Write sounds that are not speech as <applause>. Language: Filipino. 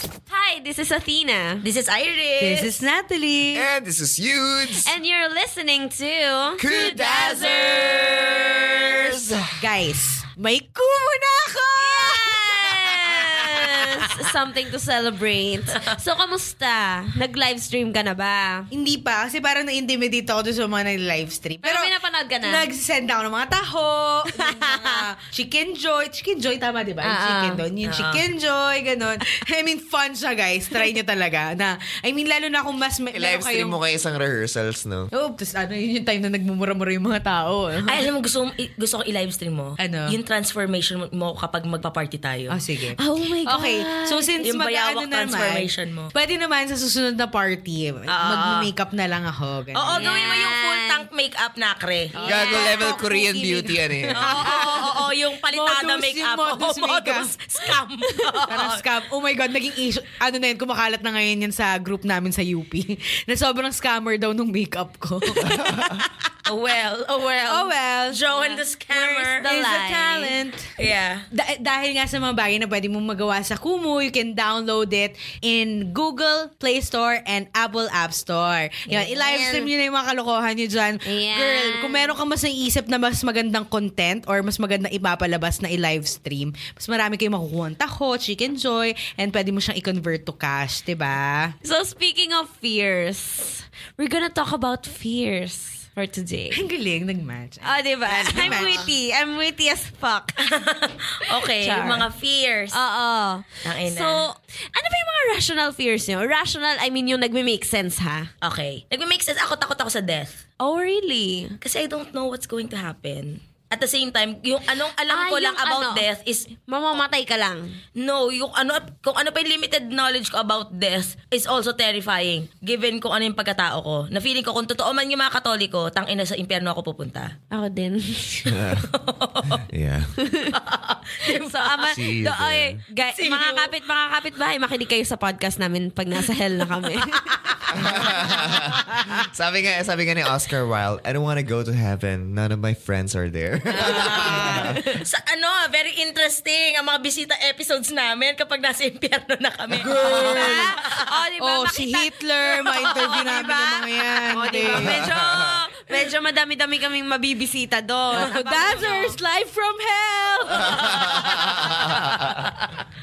Hi, this is Athena. This is Iris. This is Natalie. And this is Yudes. And you're listening to Kudazzers! Guys, may kumo na ako! Yes! <laughs> Something to celebrate. So, kamusta? Nag-live stream ka na ba? Hindi pa, kasi parang na-intimidate ako dun sa mga nag-livestream. Pero may napanood ka na? Nag-send ako ng mga taho, ng <laughs> mga chicken joy. Chicken joy, tama di ba? Yung Ah, chicken doon. Yung chicken joy, ganun. I mean, fun siya guys. Try niyo talaga. Na, I mean, lalo na kung mas... may- meron Eh, Live stream kayong- mo kayo isang rehearsals, no? Oh, tapos ano, yun yung time na nagmumura-mura yung mga tao. Ay, alam mo, gusto, mo- i- gusto ko i-livestream mo. Ano? Yung transformation mo kapag magpa-party tayo. Ah, sige. Oh my God. Okay, so since Yung mag-ano bayawak naman, transformation mo. pwede naman sa susunod na Ah, party, mag-makeup na lang ako. Ganun. Oo, gawin mo yung Yan. full tank makeup na, Kre. Ah, Oh. Oo, Gago level Ako, Korean kilig. beauty yan eh. oo, oo, oo, yung palitada Modus, yung makeup. <laughs> modus Oo, makeup. Scam. <laughs> Parang scam. Oh my God, naging issue. Ano na yun, kumakalat na ngayon yan sa group namin sa UP. <laughs> Na sobrang scammer daw nung makeup ko. <laughs> oh well, oh well. Oh well. Joe and the Where's scammer. the It's a Lies. talent. Yeah. Da- dahil nga sa mga bagay na pwede mong magawa sa Kumu, you can download it in Google Play Store and Apple App Store. Yan, i-livestream nyo na yung mga kalokohan nyo dyan. Ayan. Girl, kung meron kang mas naiisip na mas magandang content or mas magandang ipapalabas na i-livestream, mas marami kayong makukuha. Taho, Chicken Joy, and pwede mo siyang i-convert to cash, 'di ba? So, speaking of fears, we're gonna talk about fears for today. Ang galing, nag-match. <laughs> Oh, diba? I'm diba? witty. I'm witty as <laughs> fuck. Okay, Char. yung mga fears. Oo. Tangina. So, ano ba yung mga rational fears nyo? Rational, I mean yung nagme-make sense, ha? Okay. Nag-make sense. Ako takot ako sa death. Oh, really? Kasi I don't know what's going to happen. At the same time, yung anong alam Ah, ko lang yung ano. about death is Mamamatay ka lang. No, yung ano, kung ano pa yung limited knowledge ko about death is also terrifying given kung ano yung pagkatao ko. Na feeling ko kung totoo man yung mga katoliko, tang ina sa impyerno ako pupunta. <laughs> Ako din. Yeah. <laughs> so, ama, See you do, oy, guys, See mga you. kapit, mga kapitbahay, makinig kayo sa podcast namin pag nasa hell na <laughs> kami. sabi nga, sabi nga ni Oscar Wilde, I don't wanna go to heaven. None of my friends are there. sa ano, very interesting ang mga bisita episodes namin kapag nasa impyerno na kami. <laughs> oh, di ba? oh, si Hitler, ma-interview namin Diba? yung mga yan. Oh, di ba? Medyo, medyo madami-dami kaming mabibisita doon. <laughs> Dazzers, live from hell! <laughs>